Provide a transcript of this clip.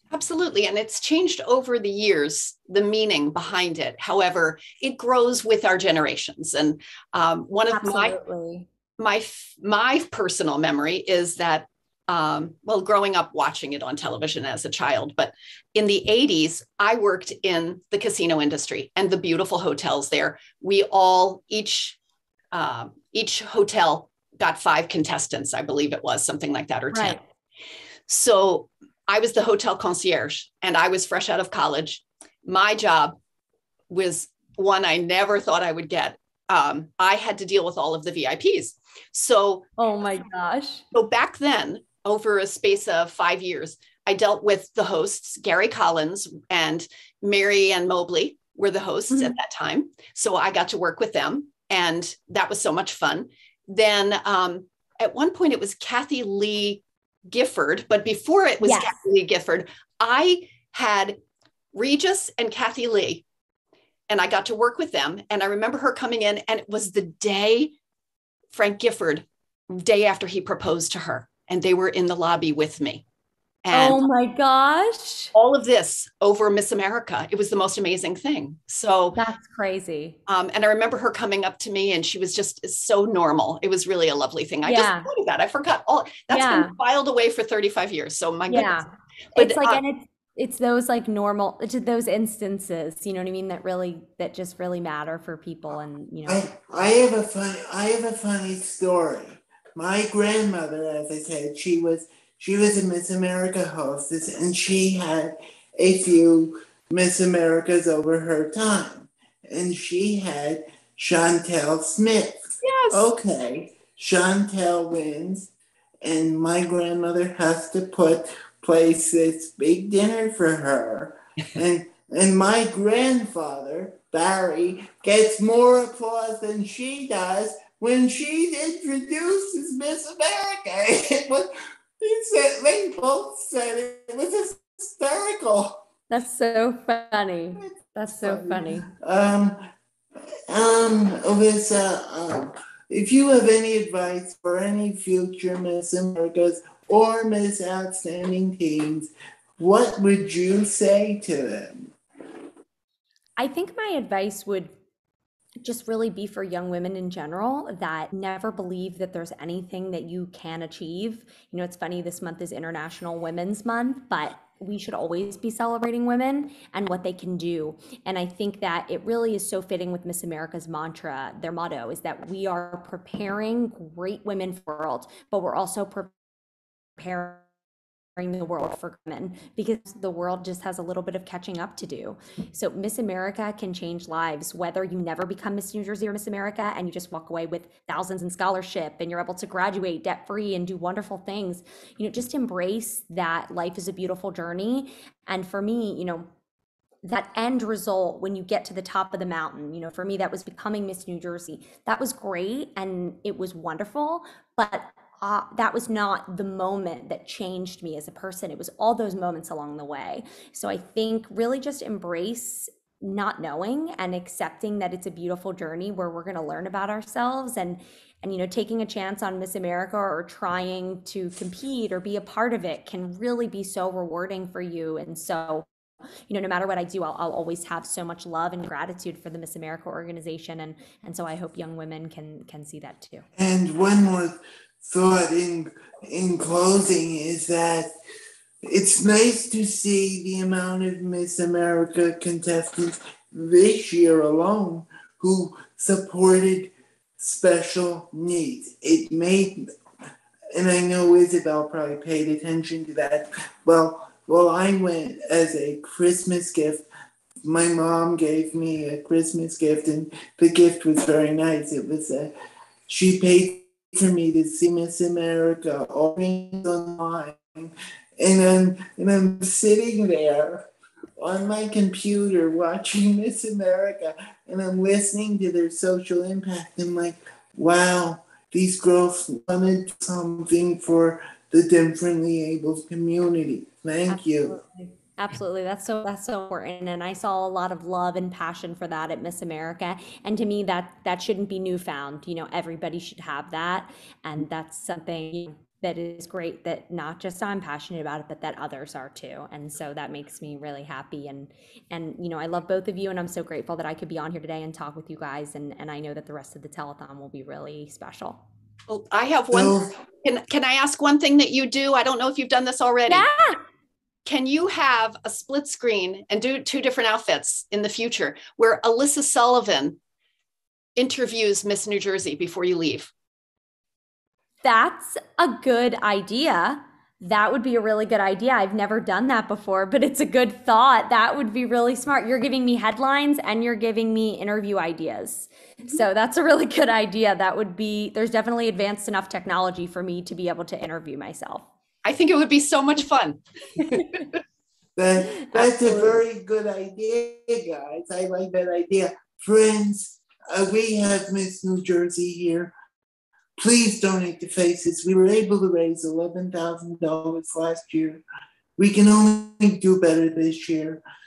Absolutely. And it's changed over the years, the meaning behind it. However, it grows with our generations. And um, one of Absolutely. my, my, my personal memory is that, um, well, growing up watching it on television as a child, but in the 80s, I worked in the casino industry and the beautiful hotels there. We all, each, uh, each hotel got five contestants, I believe it was something like that, or 10. Right. So I was the hotel concierge and I was fresh out of college. My job was one I never thought I would get. Um, I had to deal with all of the VIPs. So, Oh my gosh. so back then, over a space of five years, I dealt with the hosts, Gary Collins and Mary Ann Mobley were the hosts Mhm. at that time. So I got to work with them, and that was so much fun. Then um, at one point, it was Kathie Lee Gifford, but before it was Yes. Kathie Lee Gifford, I had Regis and Kathie Lee, and I got to work with them. And I remember her coming in, and it was the day Frank Gifford, day after he proposed to her, and they were in the lobby with me. And oh my gosh. all of this over Miss America. It was the most amazing thing. So, That's crazy. um, and I remember her coming up to me and she was just so normal. It was really a lovely thing. I Yeah. just thought of that. I forgot all that's Yeah. been filed away for 35 years. So my Yeah. goodness. But, it's like uh, and it's it's those like normal it's those instances, you know what I mean, that really that just really matter for people and you know. I, I have a fun I have a funny story. My grandmother, as I said, she was she was a Miss America hostess and she had a few Miss Americas over her time. And she had Shawntel Smith. yes. Okay, Shawntel wins, and my grandmother has to put place this big dinner for her, and and my grandfather Barry gets more applause than she does when she introduces Miss America. He said, they both said it was hysterical. That's so funny. That's so funny. Um, um, Alyssa, um, if you have any advice for any future Miss Americas or Miss Outstanding teams, what would you say to them? I think my advice would just really be for young women in general that never believe that there's anything that you can achieve. You know, it's funny, this month is International Women's Month, but we should always be celebrating women and what they can do. And I think that it really is so fitting with Miss America's mantra. Their motto is that we are preparing great women for the world, but we're also preparing the world for women because the world just has a little bit of catching up to do. So Miss America can change lives, whether you never become Miss New Jersey or Miss America and you just walk away with thousands in scholarship and you're able to graduate debt free and do wonderful things. You know, just embrace that life is a beautiful journey. And for me, you know, that end result when you get to the top of the mountain, you know, for me, that was becoming Miss New Jersey. That was great and it was wonderful. But uh, that was not the moment that changed me as a person. It was all those moments along the way. So I think really just embrace not knowing and accepting that it's a beautiful journey where we're going to learn about ourselves and and you know taking a chance on Miss America or trying to compete or be a part of it can really be so rewarding for you and so you know no matter what I do I'll, I'll always have so much love and gratitude for the Miss America organization and and so I hope young women can can see that too. And one more thought in in closing is that it's nice to see the amount of Miss America contestants this year alone who supported special needs. It made, and I know Isabel probably paid attention to that. Well, well, I went as a Christmas gift. My mom gave me a Christmas gift, and the gift was very nice. It was a, she paid for me to see Miss America all online, and I'm and I'm sitting there on my computer watching Miss America, and I'm listening to their social impact. I'm like, wow, these girls wanted something for the differently abled community. Thank you. Absolutely. Absolutely. That's so that's so important. And I saw a lot of love and passion for that at Miss America. And to me that that shouldn't be newfound. You know, everybody should have that. And that's something that is great that not just I'm passionate about it, but that others are too. And so that makes me really happy. And and you know, I love both of you and I'm so grateful that I could be on here today and talk with you guys. And and I know that the rest of the telethon will be really special. Well, I have one. Oh. Can, can I ask one thing that you do? I don't know if you've done this already. Yeah. Can you have a split screen and do two different outfits in the future where Alyssa Sullivan interviews Miss New Jersey before you leave? That's a good idea. That would be a really good idea. I've never done that before, but it's a good thought. That would be really smart. You're giving me headlines and you're giving me interview ideas. Mm-hmm. So that's a really good idea. That would be, there's definitely advanced enough technology for me to be able to interview myself. I think it would be so much fun. that, that's a very good idea, guys. I like that idea. Friends, uh, we have Miss New Jersey here. Please donate to Faces. We were able to raise $11,000 last year. We can only do better this year.